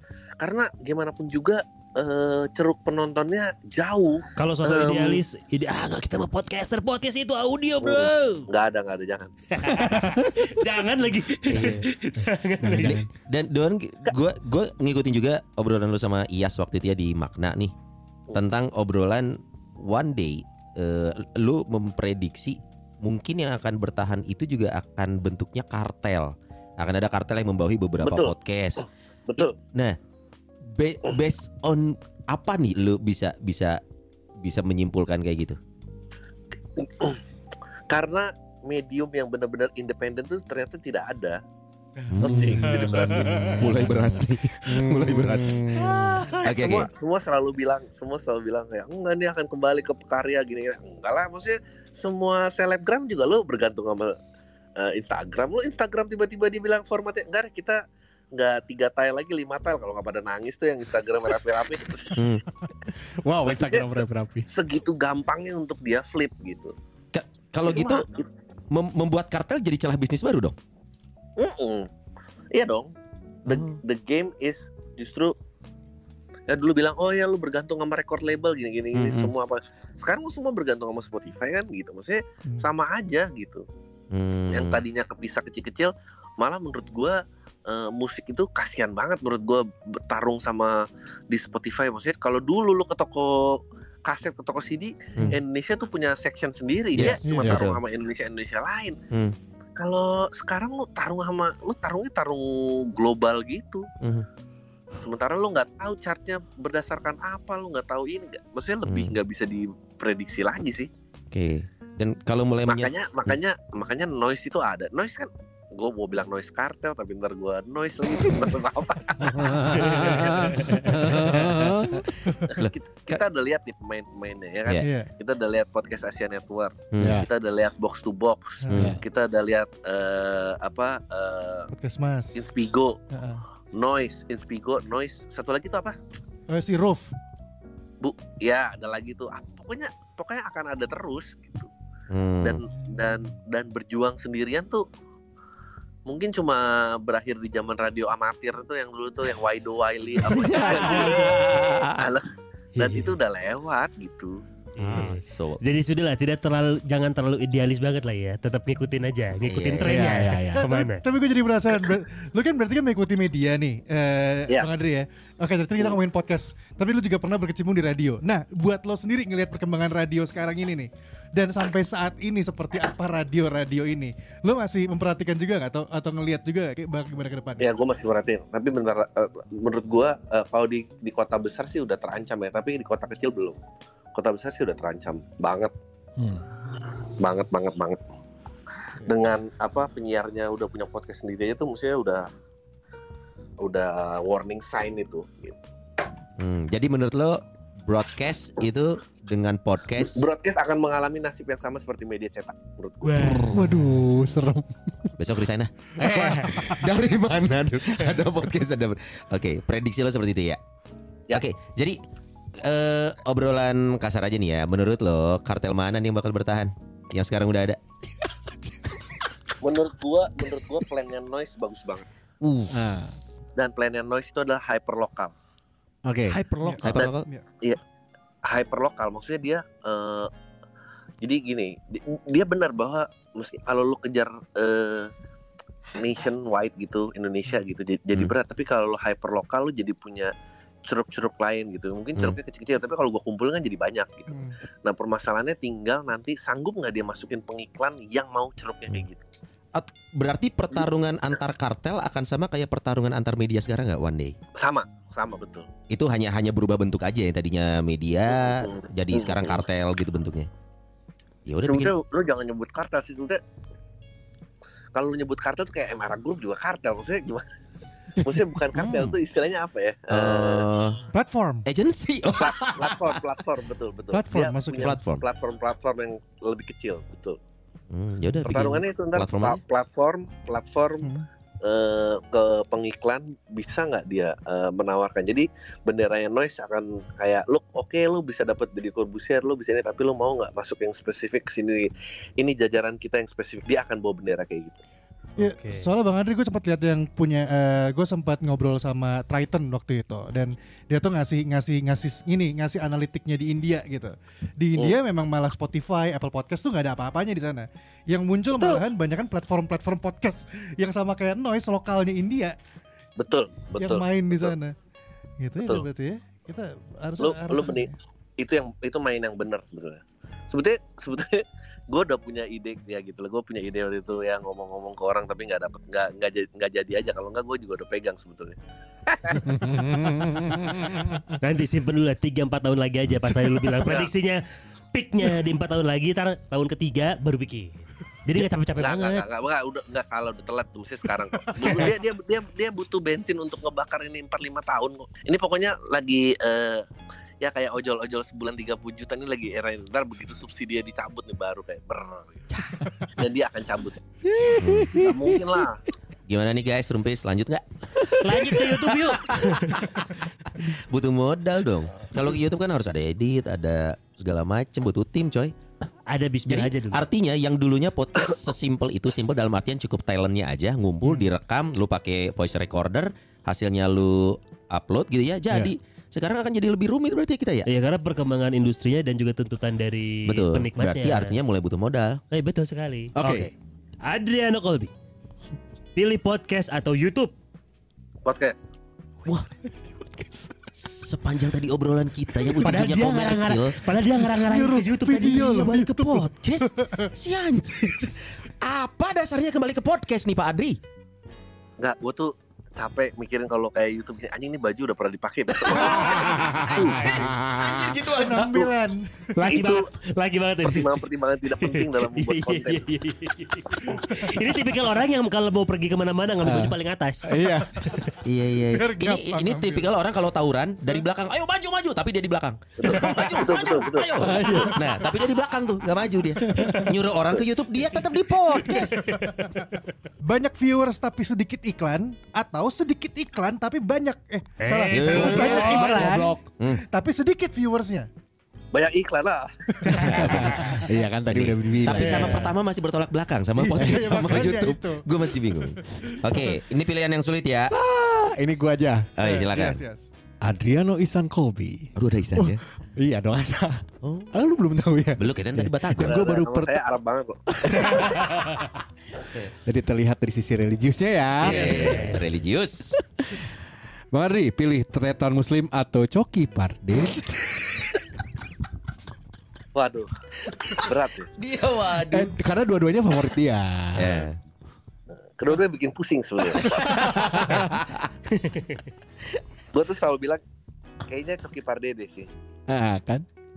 karena gimana pun juga eh, ceruk penontonnya jauh Kalau sosok Em. idealis, ide ah nggak kita mah podcaster, podcast itu audio bro. nggak ada nggak ada jangan Jangan lagi. Jangan lagi. Dan Don, gue gue ngikutin juga obrolan lu sama Iyas waktu itu ya di Makna nih tentang obrolan one day eh, lu memprediksi mungkin yang akan bertahan itu juga akan bentuknya kartel. Akan ada kartel yang membawahi beberapa Betul. podcast. betul Nah, be- based on apa nih lu bisa bisa bisa menyimpulkan kayak gitu? karena medium yang benar-benar independen tuh ternyata tidak ada Hmm. Jadi berat. Mulai berat. Mulai berat. Hmm. Oke oke. semua semua selalu bilang semua selalu bilang kayak enggak nih akan kembali ke pekarya gini gini enggak lah maksudnya semua selebgram juga lo bergantung sama eh, Instagram lo Instagram tiba-tiba dibilang formatnya enggak deh, kita nggak tiga tile lagi lima tile kalau nggak pada nangis tuh yang Instagram rapi-rapi Wow, Maksudnya Instagram rapi-rapi. segitu gampangnya untuk dia flip gitu Kalau Jadi gitu mem- membuat kartel jadi celah bisnis baru dong. Mm-mm. Iya dong. The Hmm. the game is justru ya dulu bilang oh ya lu bergantung sama record label gini gini, gini Mm-mm. semua apa. Sekarang lu semua bergantung sama Spotify kan gitu. Maksudnya Hmm. sama aja gitu. Hmm. Yang tadinya kepisah kecil-kecil malah menurut gua eh, musik itu kasihan banget menurut gua bertarung sama di Spotify. Maksudnya kalau dulu lu ke toko kaset ke toko CD Hmm. Indonesia tuh punya section sendiri Yes, dia cuma iya, tarung betul. sama Indonesia Indonesia lain Hmm. kalau sekarang lu tarung sama lu tarungnya tarung global gitu Mhm. sementara lu nggak tahu chartnya berdasarkan apa lu nggak tahu ini nggak maksudnya lebih Hmm. nggak bisa diprediksi lagi sih Oke. Dan kalau mulai makanya makanya makanya noise itu ada noise kan gue mau bilang noise kartel tapi ntar gue noise lagi maksud apa kita, kita udah lihat nih pemain-pemainnya ya kan. Iya. kita udah lihat podcast Asia Network Hmm. Ya. kita udah lihat box to box Hmm. kita udah lihat eh, apa eh, Podcast Mas. Inspigo Heeh. noise Inspigo noise satu lagi tuh apa Eh, si Roof. bu ya ada lagi tuh ah, pokoknya pokoknya akan ada terus gitu Hmm. dan dan dan berjuang sendirian tuh mungkin cuma berakhir di zaman radio amatir tuh yang dulu tuh yang Waido Wiley apa Alah, dan Iya. itu udah lewat gitu Ah, so Jadi sudahlah tidak terlalu jangan terlalu idealis banget lah ya. Tetap ngikutin aja, ngikutin Iya, trennya. iya, iya, iya. Ke mana? Tapi gue jadi penasaran. Lu kan berarti kan mengikuti media nih, eh, Iya. Bang Andri ya. Oke, dari tadi kita ngomongin podcast. Tapi lu juga pernah berkecimpung di radio. Nah, buat lo sendiri ngelihat perkembangan radio sekarang ini nih, dan sampai saat ini seperti apa radio-radio ini, lo masih memperhatikan juga nggak atau atau ngelihat juga kayak bagaimana ke depan? ya gue masih merhatiin tapi bentar eh, menurut gue eh, kalau di di kota besar sih udah terancam ya tapi di kota kecil belum kota besar sih udah terancam banget Hmm. banget banget banget dengan apa penyiarnya udah punya podcast sendiri aja tuh maksudnya udah udah warning sign itu gitu. Hmm, jadi menurut lo broadcast itu dengan podcast broadcast akan mengalami nasib yang sama seperti media cetak menurut gue Waduh, serem. besok resign ah. Eh, dari mana? Ada podcast ada. Oke, prediksi lo seperti itu ya. Ya. Oke, jadi eh, obrolan kasar aja nih ya. Menurut lo kartel mana nih yang bakal bertahan? Yang sekarang udah ada. Menurut gua, menurut gua plannya noise bagus banget. Uh, Ah, Dan plannya noise itu adalah hyper lokal. Oke. Hyperlock. hyper lokal. Hyper lokal maksudnya dia eh, jadi gini, di- dia benar bahwa mesti kalau lu kejar eh, nationwide gitu, Indonesia gitu jadi, jadi Hmm. berat. Tapi kalau lu hyper lokal lu jadi punya ceruk-ceruk lain gitu. Mungkin Hmm. ceruknya kecil-kecil, tapi kalau gua kumpulin kan jadi banyak gitu. Hmm. Nah permasalahannya tinggal nanti sanggup nggak dia masukin pengiklan yang mau ceruknya kayak gitu. Berarti pertarungan antar kartel akan sama kayak pertarungan antar media sekarang nggak one day? Sama, sama betul. Itu hanya hanya berubah bentuk aja yang tadinya media Hmm. jadi Hmm. sekarang kartel gitu bentuknya. Ya udah bikin lu jangan nyebut kartel sih. Kalau lu nyebut kartel tuh kayak Emara Group juga kartel. Maksudnya gimana? Maksudnya bukan kartel Hmm. tuh istilahnya apa ya? Eh Platform. agency. Oh, plat- platform, platform betul betul. Platform Dia masuknya. punya Platform. Platform-platform yang lebih kecil, betul. Hmm, ya udah. Pertarungannya itu ntar platform pla- aja. platform, platform Hmm. eh, ke pengiklan bisa nggak dia eh, menawarkan. Jadi benderanya noise akan kayak look oke lu bisa dapat dari Corbusier lu bisa ini tapi lu mau nggak masuk yang spesifik sini ini jajaran kita yang spesifik dia akan bawa bendera kayak gitu. Ya, Oke. soalnya Bang Andri gue sempat lihat yang punya gue sempat ngobrol sama Triton waktu itu dan dia tuh ngasih ngasih ngasih ini ngasih analitiknya di India gitu. Di India memang malah Spotify, Apple Podcast tuh nggak ada apa-apanya di sana. Yang muncul malahan banyak kan platform-platform podcast yang sama kayak Noise lokalnya India Betul, yang betul. main di betul. sana. Gitu ya Betul. berarti ya. Kita harus lu harus- lu itu yang itu main yang benar sebenarnya sebetulnya sebetulnya gue udah punya ide ya gitu loh. Gue punya ide waktu itu ya ngomong-ngomong ke orang tapi nggak dapet nggak nggak jadi nggak jadi aja. Kalau nggak gue juga udah pegang sebetulnya. Nanti simpen dulu lah 3 4 tahun lagi aja pas tadi lu bilang. Prediksinya peaknya di 4 tahun lagi tar tahun ketiga baru bikin. Jadi nggak capek-capek nggak nggak banget. nggak nggak udah nggak salah udah telat tuh mesti sekarang kok. Dia, dia dia dia butuh bensin untuk ngebakar ini 4 5 tahun kok. Ini pokoknya lagi eh, ya kayak ojol-ojol sebulan 30 juta ini lagi era ntar begitu subsidi dicabut nih baru kayak ber dan dia akan cabut. Nggak mungkin lah. Gimana nih guys, Rumpis lanjut nggak? Lanjut ke YouTube yuk. Butuh modal dong. Kalau ke YouTube kan harus ada edit, ada segala macem, butuh tim coy. Ada bismillah aja Jadi dulu. artinya yang dulunya podcast sesimpel itu simpel dalam artian cukup talentnya aja. Ngumpul direkam lu pakai voice recorder hasilnya lu upload gitu ya. Jadi sekarang akan jadi lebih rumit berarti kita ya Ya karena perkembangan industrinya dan juga tuntutan dari betul penikmatnya. berarti artinya mulai butuh modal Eh, betul sekali. Oke. Adriano Colby. Pilih podcast atau YouTube? podcast sepanjang tadi obrolan kita yang ujung-ujungnya dia komersil ngarang-ngarang Padahal dia ngarang-ngarang ke YouTube video tadi. balik ke podcast si anjir apa dasarnya kembali ke podcast nih Pak Adri nggak gue tuh capek mikirin kalau kayak YouTube ini anjing ini baju udah pernah dipakai besok anjir gitu penampilan. Lagi Itu banget. Lagi banget ini. pertimbangan-pertimbangan tidak penting dalam membuat Iya, konten iya, iya, iya. Ini tipikal orang yang kalau mau pergi ke mana-mana ngambil baju paling atas. Iya. Iya iya. Ini ini tipikal orang kalau tawuran dari belakang, ayo maju maju, tapi dia di belakang. Maju Betul, maju, betul, betul. ayo. Nah, tapi dia di belakang tuh, nggak maju dia. Nyuruh orang ke YouTube, dia tetap di podcast. Banyak viewers tapi sedikit iklan atau sedikit iklan tapi banyak eh, salah Eh, banyak iklan Goblok. tapi sedikit viewersnya. banyak iklan lah Iya kan tadi udah dibilang. Tapi sama pertama masih bertolak belakang sama podcast Iya, sama YouTube. Gue masih bingung. Oke, ini pilihan yang sulit ya. Ah, ini gua aja. Oh, iya, silakan. Yes, yes. Adriano Isan Colby. Aduh, ada Isan ya. Iya dong ada. Oh. Ah, lu belum tahu ya? Belum kita tadi Batagor. Gua baru Nama per- saya Arab banget kok Jadi terlihat dari sisi religiusnya ya. Eh, religius. Bang Adri, pilih tretan muslim atau coki pardes? waduh berat ya Dia waduh. eh, karena dua-duanya favorit dia. Ya. kedua-duanya bikin pusing sebenarnya gue tuh selalu bilang kayaknya Coki Pardede sih Ah, kan?